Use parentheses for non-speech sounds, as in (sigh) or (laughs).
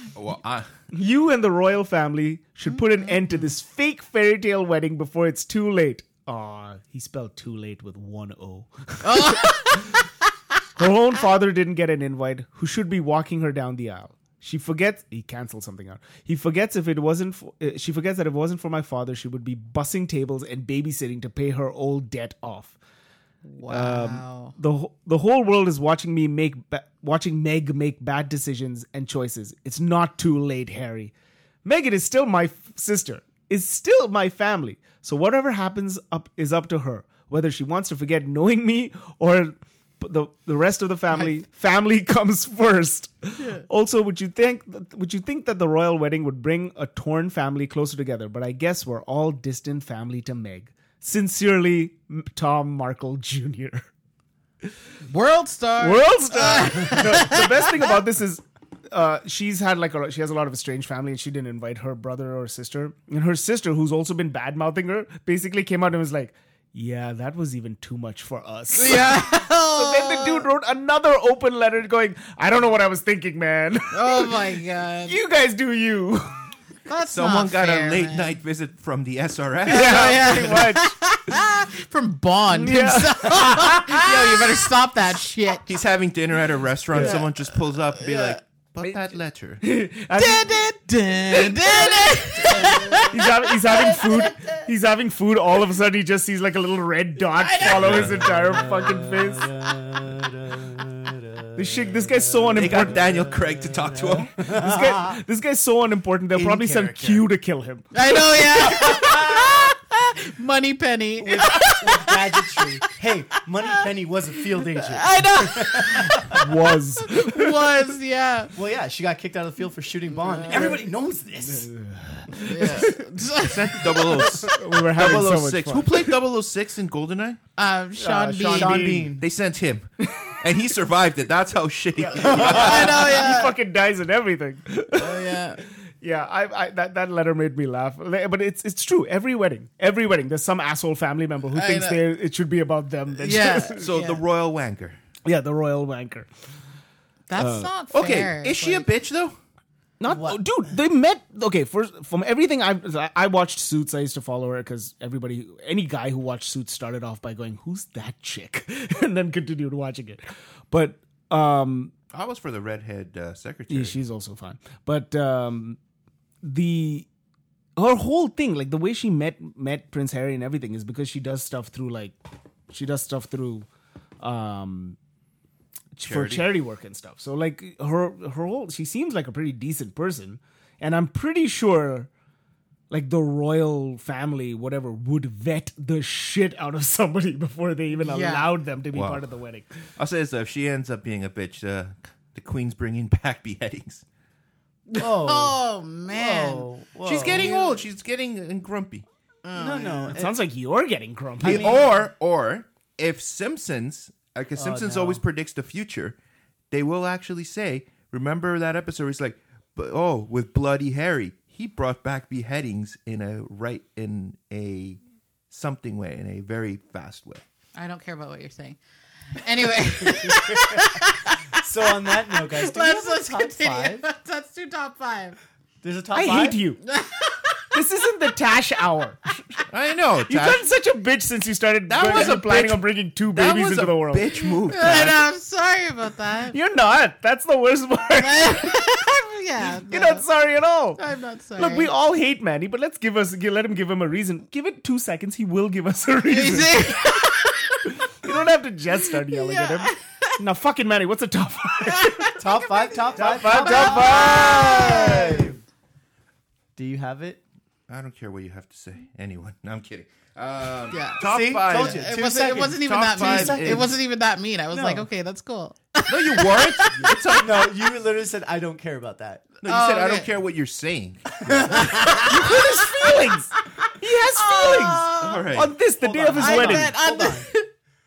yeah. Well, I, You and the royal family should put an end to this fake fairy tale wedding before it's too late. Aw, he spelled too late with one O. (laughs) her (laughs) own father didn't get an invite, who should be walking her down the aisle. She forgets he canceled something out. He forgets if it wasn't for, uh, she forgets that if it wasn't for my father, she would be bussing tables and babysitting to pay her old debt off. Um, Wow. The wh- the whole world is watching me make ba- watching Meg make bad decisions and choices. It's not too late, Harry. Megan is still my f- sister. Is still my family. So whatever happens up is up to her. Whether she wants to forget knowing me or p- the the rest of the family, family (laughs) comes first. Also, would you think would you think that the royal wedding would bring a torn family closer together? But I guess we're all distant family to Meg. Sincerely, M- Tom Markle (laughs) Jr. World star. World star. (laughs) No, the best thing about this is uh, she's had like a, she has a lot of estranged family, and she didn't invite her brother or sister. And her sister, who's also been bad mouthing her, basically came out and was like, "Yeah, that was even too much for us." (laughs) yeah. so then the dude wrote another open letter going, "I don't know what I was thinking, man. (laughs) oh, my God. you guys do you." (laughs) That's someone not got fair, a late man. night visit from the SRS. Pretty much. From Bond Yeah. himself. Yo, you better stop that shit. He's having dinner at a restaurant. Someone just pulls up and be like, but (laughs) that letter. I think- Dun, dun, dun, dun, dun. he's, having, he's having food. He's having food. All of a sudden, he just sees like a little red dot follow his entire fucking face. This shit, this guy's so They unimportant. got Daniel Craig to talk to (laughs) him. This, guy, this guy's so unimportant. They'll probably send character. Q to kill him. I know, yeah. (laughs) Money Penny. With gadgetry. Hey, Money Penny was a field agent. I Was know. Was, yeah. Well, yeah, she got kicked out of the field for shooting Bond. Everybody knows this. (laughs) Double (laughs) we were having so much 006. Who fun. played 006 in GoldenEye? Um, Sean Uh, B. Sean Sean Bean. Bean. They sent (laughs) him. And he survived it. That's how shitty. I know, Oh, yeah. He fucking dies and everything. Oh, yeah. (laughs) yeah, I, I that, that letter made me laugh. But it's it's true. Every wedding, every wedding, there's some asshole family member who thinks know. they it should be about them. Then- Yeah. So yeah. the royal wanker. yeah, the royal wanker. That's not Uh, Okay, fair. is she Like, a bitch though? Not What? oh, dude. They met. Okay, first from everything I I watched Suits. I used to follow her because everybody, any guy who watched Suits, started off by going, "Who's that chick?" (laughs) and then continued watching it. But um, I was for the redhead uh, secretary. yeah, she's also fine. But um, the her whole thing, like the way she met met Prince Harry and everything, is because she does stuff through like she does stuff through um for Charity. charity work and stuff. So like her her whole she seems like a pretty decent person, and I'm pretty sure. Like the royal family, whatever, would vet the shit out of (laughs) somebody before they even Yeah. allowed them to be Wow. part of the wedding. I'll say this though, if she ends up being a bitch, uh, the queen's bringing (laughs) back beheadings. Oh, Oh man. Whoa, whoa. She's getting old. She's getting uh, grumpy. no, no. It sounds like you're getting grumpy. or or if Simpsons, like Oh, if Simpsons no. always predicts the future, they will actually say, "Remember that episode? Where he's like, but oh, with Bloody Harry, he brought back beheadings in a right in a something way, in a very fast way." I don't care about what you're saying. (laughs) Anyway, (laughs) So on that note, guys, do we have let's a let's top continue. five? (laughs) Let's do top five. There's a top I five. hate you. this isn't the Tash hour. I (laughs) know. You've Tash. been such a bitch since you started. That was a planning bitch- on bringing two that babies was into a the world. (laughs) bitch move. I Tash. am sorry about that. You're not. That's the worst (laughs) part. yeah, You're no, not sorry at all. I'm not sorry. Look, (laughs) we all hate Manny, but let's give us let him give him a reason. Give it two seconds. He will give us a reason. You don't have to just start yelling at him. Now, fucking Manny, what's a top (laughs) five? Top five, top five, Five, top five. Do you have it? I don't care what you have to say. Anyone? No, I'm kidding. Um, Yeah. Top See? five. Told you. it, Two wasn't, it (laughs) seconds. wasn't even Top that five mean. is- It wasn't even that mean. I was No. like, okay, that's cool. No, you weren't. It's (laughs) a- No, you literally said I don't care about that. no, you said I okay. don't care what you're saying. His feelings. He Uh, has (laughs) All right. feelings on this, the day on. of his I wedding. bet Hold I'm- on.